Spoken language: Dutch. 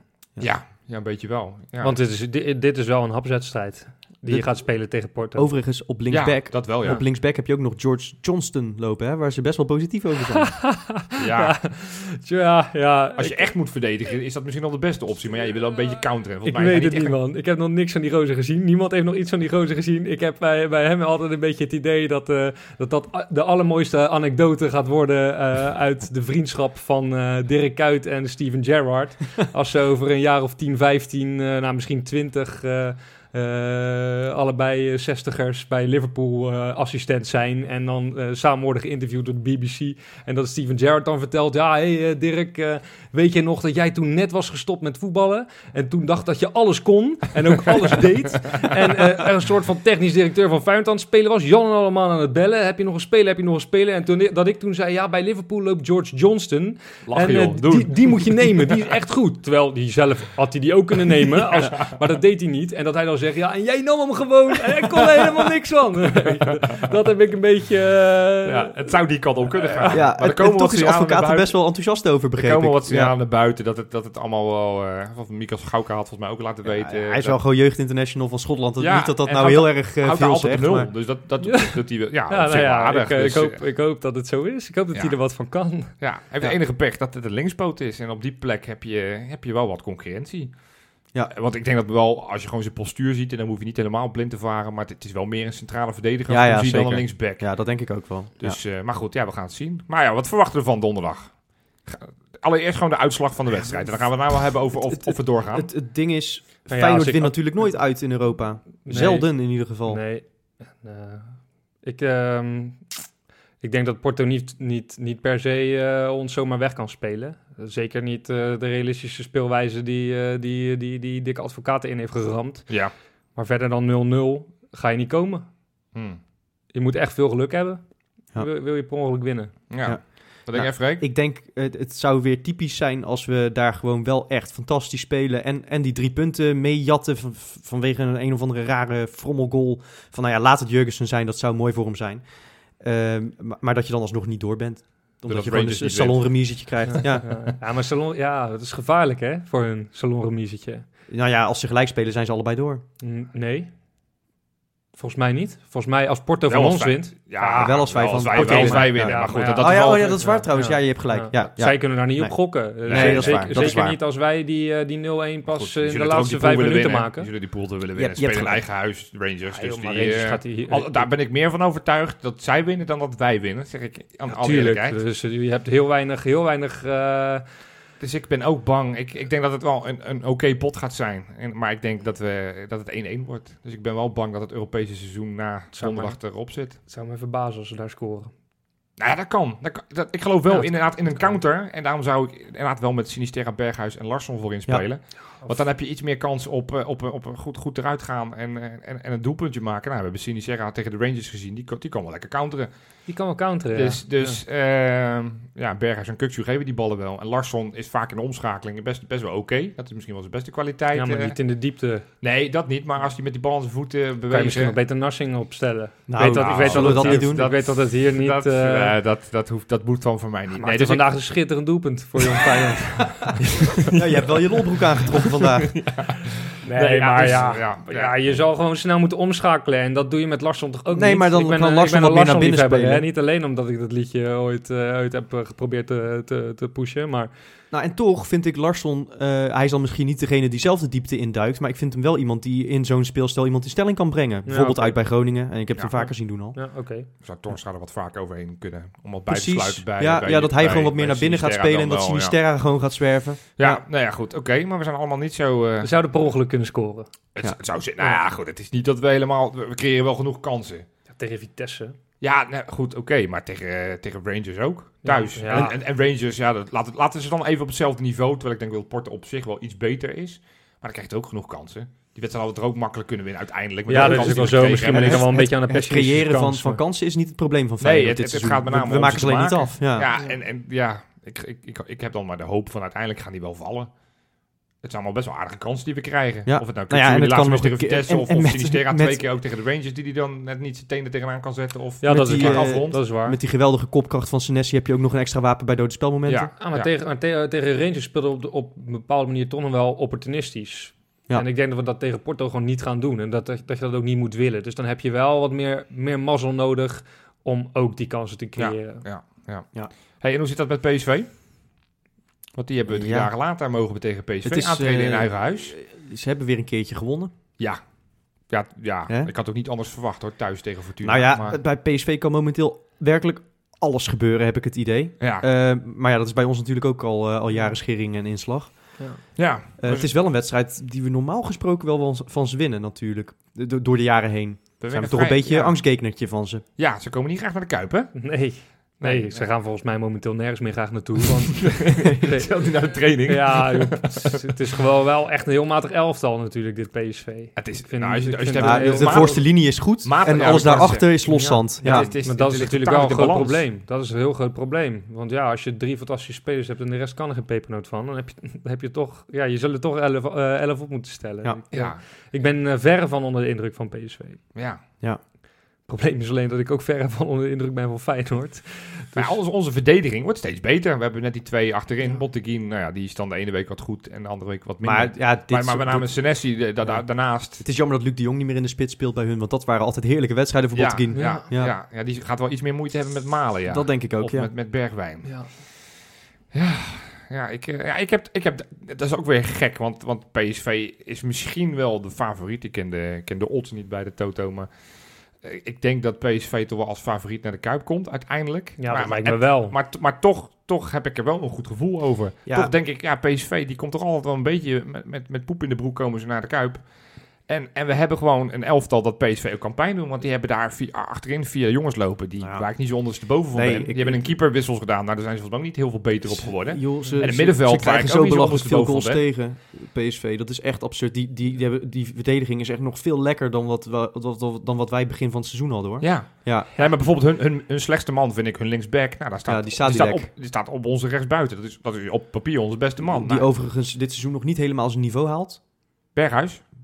ja. ja, een beetje wel. Ja. Want dit is, dit, dit is wel een hapswedstrijd. Die De- gaat spelen tegen Porto. Overigens, op linksback, Ja, dat wel, ja. op linksback heb je ook nog George Johnston lopen, hè, waar ze best wel positief over zijn. ja. ja, ja. Als je ik- echt moet verdedigen, is dat misschien al de beste optie. Maar ja, je wil wel een beetje counteren. Ik Volgens mij weet is hij het niet, echt man. Ik heb nog niks van die rozen gezien. Niemand heeft nog iets van die rozen gezien. Ik heb bij, bij hem altijd een beetje het idee dat eh, dat, dat a- de allermooiste anekdote gaat worden eh, uit de vriendschap van eh, Dirk Kuyt en Steven Gerrard. Als ze over een jaar of 10, 15, eh, nou misschien 20, eh, eh, allebei eh, 60ers bij Liverpool eh, assistent zijn. En dan eh, samen worden geïnterviewd door de BBC. En dat Steven Gerrard dan vertelt: Ja, hey, eh, Dirk, eh, weet je nog dat jij toen net was gestopt met voetballen? En toen dacht dat je alles kon en ook alles deed. En eh, er een soort van technisch directeur van Feyenoord aan het spelen was. Jan en allemaal aan het bellen. Heb je nog een speler? Heb je nog een speler? En toen, dat ik toen zei, ja, bij Liverpool loopt George Johnston. Lachen, en, eh, joh. Doen. die, die moet je nemen. Die is echt goed. Terwijl die zelf had hij die ook kunnen nemen. Als, maar dat deed hij niet. En dat hij dan zegt, ja, en jij nam hem gewoon. En ik kon er helemaal niks van. dat heb ik een beetje... eh, Ja, het zou die kant op kunnen gaan. ja, maar er en, komen en wat toch is signalen advocaat er naar best wel enthousiast over, Er begreep komen ik. wat Ja. signalen naar buiten dat het, dat het allemaal wel... eh wat Mikos Gauka had volgens mij ook laten weten. eh, hij is dat- wel gewoon jeugdinternational van Schotland. Ja, niet dat dat en nou houdt- heel erg eh, houdt daar veel altijd zegt. op nul. maar- Dus dat, dat, dat hij wel... Ja, Ja, op zich nou ja, wel Ah, aardig. ik, eh, dus, ik, hoop, eh, ik hoop dat het zo is. Ik hoop dat Ja. hij er wat van kan. ja, hij heeft de Ja. enige pech dat het een linkspoot is. En op die plek heb je, heb je wel wat concurrentie. Ja. Eh, Want ik denk dat wel, als je gewoon zijn postuur ziet... en dan hoef je niet helemaal blind te varen... maar het, het is wel meer een centrale verdediger... Ja, ja, functie dan een zeker. linksback. Ja, dat denk ik ook wel. Ja. Dus, eh, maar goed, ja, we gaan het zien. Maar ja, wat verwachten we van donderdag? Ga- Allereerst gewoon de uitslag van de wedstrijd. En dan gaan we het nou wel hebben over of, Het- of we doorgaan. Het, het ding is, Nou ja, Feyenoord als ik- wint natuurlijk nooit uit in Europa. Nee. Zelden in ieder geval. Nee. En, eh, ik, ehm, ik denk dat Porto niet, niet, niet per se eh, ons zomaar weg kan spelen. Zeker niet eh, de realistische speelwijze die, eh, die, die, die dikke advocaten in heeft geramd. Ja. Maar verder dan 0-0 ga je niet komen. Hmm. Je moet echt veel geluk hebben. Ja. Wil, wil je per ongeluk winnen? ja. Ja. Wat denk jij, Nou, Freek? Ik denk, eh, het, het zou weer typisch zijn als we daar gewoon wel echt fantastisch spelen. En, en die drie punten meejatten van, vanwege een een of andere rare frommelgoal. Van nou ja, laat het Jurgensen zijn, dat zou mooi voor hem zijn. Ehm, maar, maar dat je dan alsnog niet door bent. Omdat Rangers je gewoon niet een, een wint. salonremisetje krijgt. Ja. Eh, Ja, ja, maar salon, ja, dat is gevaarlijk hè, voor hun salonremiesetje. Nou ja, als ze gelijk spelen zijn ze allebei door. N- nee. Volgens mij niet. Volgens mij als Porto Wel van als ons wij- wint. Ja, wel als wij van- wel als oké, wij, maar- winnen. ja, maar goed, maar dat, ja. dat oh is ja, wel- oh ja, dat is waar ja, trouwens. Ja, ja. je hebt gelijk. Ja, ja, Zij kunnen daar niet Nee. op gokken. Eh, Nee, dat is zeker waar, dat is zeker waar. dus niet als wij die, eh, die 0-1 Goed, pas die eh, zullen in de toch ook laatste die vijf pool willen minuten winnen. maken. Die zullen die pool te willen Je winnen. hebt- Ze je hebt spelen in gelijk. Ah, eigen huis, de Rangers. Ja, joh, Dus die, maar Rangers eh, gaat die- al- daar ben ik meer van overtuigd dat zij winnen dan dat wij winnen. Zeg ik aan alle Tuurlijk, eerlijkheid. dus eh, je hebt heel weinig, heel weinig eh, Dus ik ben ook bang. Ik, ik denk dat het wel een, een oké pot gaat zijn. En, maar ik denk dat, we, dat het 1-1 wordt. Dus ik ben wel bang dat het Europese seizoen na zou zondag erop zit. het zou me verbazen als ze daar scoren. Nou ja, dat kan. Dat kan- dat- ik geloof wel Ja, dat- inderdaad in een dat kan. counter. En daarom zou ik inderdaad wel met Sinisterra, Berghuis en Larsson voorin Ja. spelen. Want dan heb je iets meer kans op, eh, op, op een goed, goed eruit gaan en, eh, en, en een doelpuntje maken. Nou, we hebben Sinisterra tegen de Rangers gezien. Die, kon- die kan wel lekker counteren. Die kan wel counteren. ja. Dus, dus ehm, ja, Berghuis en Kukcu geven die ballen wel. En Larsson is vaak in de omschakeling best, best wel oké. Dat is misschien wel zijn beste ja. kwaliteit. Ja, maar eh. niet in de diepte. Nee, dat niet. Maar als hij met die bal aan zijn voeten Kan je beweegt... misschien nog eh, beter Narsing opstellen. Nou, ik weet dat, nou, ik weet dat, zullen we het dat hier- niet doen? Ik weet dat het hier niet... dat, eh, eh, dat, dat, hoeft, dat moet dan voor mij niet. maar nee, dus ik- vandaag een schitterend doelpunt voor Jong Feyenoord. Ja, je hebt wel je lolbroek aangetrokken vandaag. Nee, Nee, ja, maar dus- ja, ja, ja, ja. je zal gewoon snel moeten omschakelen. En dat doe je met Larsson toch ook Nee, niet? maar dan ik ben kan een- Larsson ik ben een wat meer naar binnen Larsson-liefhebber, spelen. hè. Niet alleen omdat ik dat liedje ooit, eh, ooit heb eh, geprobeerd te, te, te pushen. Maar Nou, en toch vind ik Larsson, eh, hij is dan misschien niet degene die zelf de diepte induikt, maar ik vind hem wel iemand die in zo'n speelstijl iemand in stelling kan brengen. Bijvoorbeeld oké. uit bij Groningen, en ik heb het Ja. hem vaker zien doen al. ja, oké. zou Torstra er wat vaker overheen kunnen. Om wat bij te Precies, sluiten bij... ja, bij- ja, dat hij bij- gewoon wat meer bij naar binnen gaat Sinisterra spelen en dan dat wel, ja. Sinisterra gewoon gaat zwerven. Ja, Ja. nou ja, goed. Oké, maar we zijn allemaal niet zo... eh, We zouden per ongeluk kunnen scoren. het, Ja. het zou zijn... Nou ja, goed. Het is niet dat we helemaal... We we creëren wel genoeg kansen. Ja, tegen Vitesse. Ja, nou, goed, oké. maar tegen, eh, tegen Rangers ook. Thuis. Ja, ja. En, en, en Rangers, ja, dat, laten, laten ze dan even op hetzelfde niveau. Terwijl ik denk dat Porto op zich wel iets beter is. Maar dan krijgt hij ook genoeg kansen. Die wedstrijd hadden we er ook makkelijk kunnen winnen uiteindelijk. met Ja, de dat is ook wel kansen die zo. we Misschien ben kregen. ik dan wel Het- een beetje aan de het pessimistische creëren van, kant, van maar- kansen is niet het probleem van Nee, het- Feyenoord dit het gaat seizoen. met name we, om we maken ze ze alleen te niet maken. af. Ja. Ja, en, en ja, ik, ik, ik, ik heb dan maar de hoop van uiteindelijk gaan die wel vallen. Het zijn allemaal best wel aardige kansen die we krijgen. Ja. Of het nou, Nou ja, nou en de het laatste was kan nog tegen een keer- Vitesse en- of, en of met- Sinistera met- twee keer ook tegen de Rangers die die dan net niet zijn tenen er tegenaan kan zetten. Of Ja, dat Met is, die, waar. eh, dat is waar. Met die geweldige kopkracht van Senesi heb je ook nog een extra wapen bij dode spelmomenten. ja, Ah, maar ja. tegen, maar te- tegen Rangers speelde op, de- op een bepaalde manier toch nog wel opportunistisch. Ja. En ik denk dat we dat tegen Porto gewoon niet gaan doen. En dat, dat dat je dat ook niet moet willen. Dus dan heb je wel wat meer, meer mazzel nodig om ook die kansen te creëren. Ja, ja. Ja. Hey, en hoe zit dat met PSV? Want die hebben drie Ja. dagen later mogen we tegen PSV Het is, aantreden in eh, eigen huis. Ze hebben weer een keertje gewonnen. Ja, ja, ja. Hè? ik had ook niet anders verwacht hoor, thuis tegen Fortuna. nou ja, maar, bij PSV kan momenteel werkelijk alles gebeuren, heb ik het idee. ja, Eh, maar ja, dat is bij ons natuurlijk ook al, eh, al jaren schering en inslag. ja. Eh, het is wel een wedstrijd die we normaal gesproken wel van- van ze winnen natuurlijk. Do- door de jaren heen. we zijn winnen we toch een vrij- beetje ja. angstgeeknertje van ze. Ja, ze komen niet graag naar de Kuip, hè? Nee. Nee, Nee, ze nee. gaan volgens mij momenteel nergens meer graag naartoe. Want Zelfs niet naar de training. ja, joh, het is gewoon wel echt een heel matig elftal natuurlijk, dit PSV. Het is, Ik vind- nou, als je, ik als je het vind het hebt Maar heel over de matig. voorste linie is goed Matig, en ja, alles dat kan daarachter is loszand. Ja, Ja, het is- maar dat is ligt natuurlijk totaal wel een in de groot balans. probleem. Dat is een heel groot probleem. Want ja, als je drie fantastische spelers hebt en de rest kan er geen pepernoot van, dan heb je, dan heb je toch, ja, je zult er toch elf, eh, elf op moeten stellen. Ja. Ik, eh, Ja, ik ben eh, verre van onder de indruk van PSV. ja. probleem is alleen dat ik ook verre van onder de indruk ben van Feyenoord. Dus- Maar onze, onze verdediging wordt steeds beter. We hebben net die twee achterin. Botteguin, nou ja, die is dan de ene week wat goed en de andere week wat minder. maar ja, dit, maar, maar met name dit- Senesi de- da- da- Ja. daarnaast. het is jammer dat Luc de Jong niet meer in de spits speelt bij hun, want dat waren altijd heerlijke wedstrijden voor Ja, Botteguin. ja, ja. Ja. ja, die gaat wel iets meer moeite hebben met malen, ja. Dat denk ik ook, of ja. met, met Bergwijn. Ja. Ja, ik, eh, ja ik, heb, ik heb... Dat is ook weer gek, want, want PSV is misschien wel de favoriet. Ik ken de, ik ken de odds niet bij de Toto, maar... eh, Ik denk dat PSV toch wel als favoriet naar de Kuip komt, uiteindelijk. Ja, dat lijkt en- me wel. Maar, t- maar toch, toch heb ik er wel een goed gevoel over. Ja. Toch denk ik, ja, PSV die komt toch altijd wel een beetje met, met, met poep in de broek komen ze naar de Kuip. En, en we hebben gewoon een elftal dat PSV ook kan pijn doen. Want die hebben daar vier, achterin vier jongens lopen. Die Ja. waar ik niet zo ondersteboven van Nee, ben. ik- Die hebben een keeperwissels gedaan. Nou, daar zijn ze volgens mij ook niet heel veel beter op geworden. Joh, ze, En het ze- middenveld ze waar ik krijgen ook zo niet zo belachelijk veel goals ondersteboven tegen PSV. Dat is echt absurd. Die, die, die, hebben- die verdediging is echt nog veel lekker dan wat, we- wat- wat- dan wat wij begin van het seizoen hadden hoor. Ja. Ja. ja, maar bijvoorbeeld hun, hun, hun slechtste man vind ik hun linksback. Nou, daar staat, Ja, die staat staat, direct. op, die staat op onze rechtsbuiten. Dat is, dat is op papier onze beste man. die Nou, overigens dit seizoen nog niet helemaal zijn niveau haalt. Berghuis.